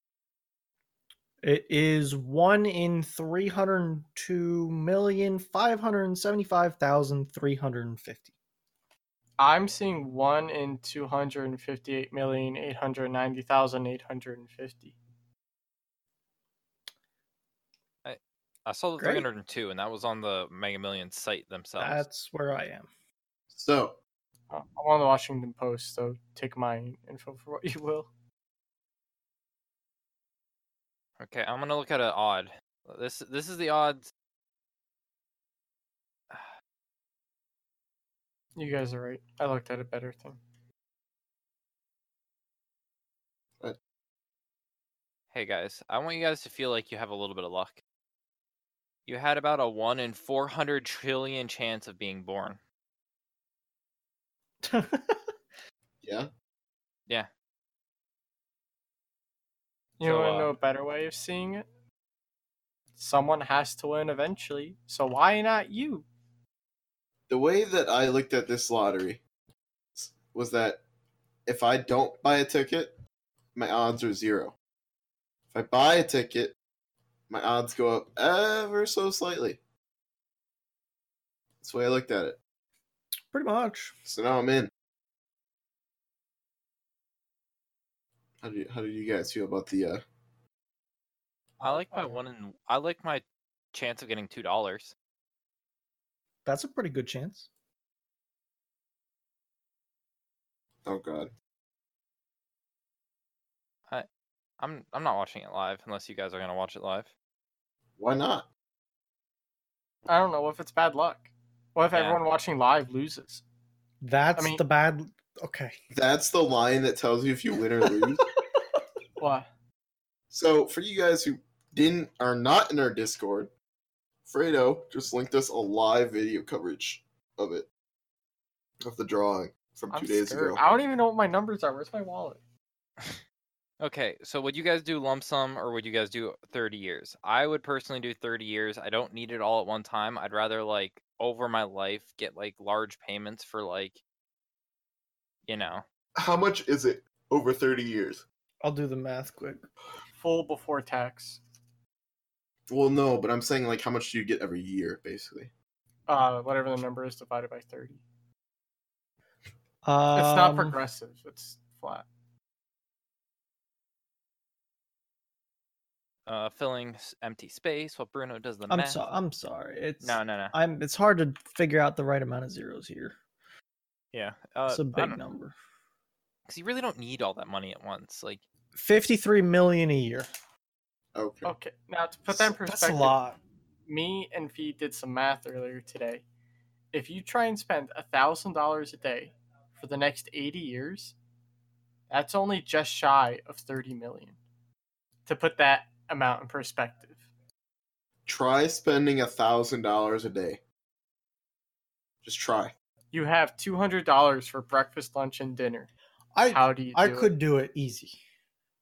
It is one in three hundred two million five hundred seventy-five thousand three hundred fifty. I'm seeing one in two hundred and fifty-eight million eight hundred ninety thousand eight hundred and fifty. I saw the Great. 302, and that was on the Mega Million site themselves. That's where I am. So Uh, I'm on the Washington Post, so take my info for what you will. Okay, I'm gonna look at an odd. This this is the odds. You guys are right. I looked at a better thing. Hey guys, I want you guys to feel like you have a little bit of luck. You had about a one in 400 trillion chance of being born. yeah, You So, want to uh, know a better way of seeing it? Someone has to win eventually, so why not you? the way that I looked at this lottery s- was that if I don't buy a ticket, my odds are zero. If I buy a ticket, my odds go up ever so slightly. That's the way I looked at it. Pretty much. So now I'm in. How do you, how do you guys feel about the uh I like my Oh. one in. I like my chance of getting two dollars. That's a pretty good chance. oh god. I'm I'm not watching it live unless you guys are gonna watch it live. Why not? I don't know what if it's bad luck. What if Yeah. everyone watching live loses? That's mean- the bad. Okay. That's the line that tells you if you win or lose. Why? so for you guys who didn't are not in our Discord, Fredo just linked us a live video coverage of it. Of the drawing from 2 I'm days scared. ago. I don't even know what my numbers are. Where's my wallet? Okay, so would you guys do lump sum or would you guys do 30 years? I would personally do 30 years. I don't need it all at one time. I'd rather like over my life get like large payments for like you know. How much is it over 30 years? I'll do the math quick. Full before tax. Well, no, but I'm saying like how much do you get every year basically? Uh, whatever the number is divided by thirty. Um, It's not progressive. It's flat. Uh, filling s- empty space while Bruno does the I'm math. so, I'm sorry. It's No, no, no. I'm. It's hard to figure out the right amount of zeros here. Yeah. Uh, it's a I big don't know, number. 'cause you really don't need all that money at once. Like Fifty-three million a year. Okay. Oh. Okay. Now to put that in That's perspective, a lot. me and V did some math earlier today. If you try and spend a thousand dollars a day for the next eighty years, that's only just shy of thirty million. To put that amount in perspective, try spending a thousand dollars a day. Just try. you have two hundred dollars for breakfast, lunch, and dinner. I How do you? Do I it? could do it easy.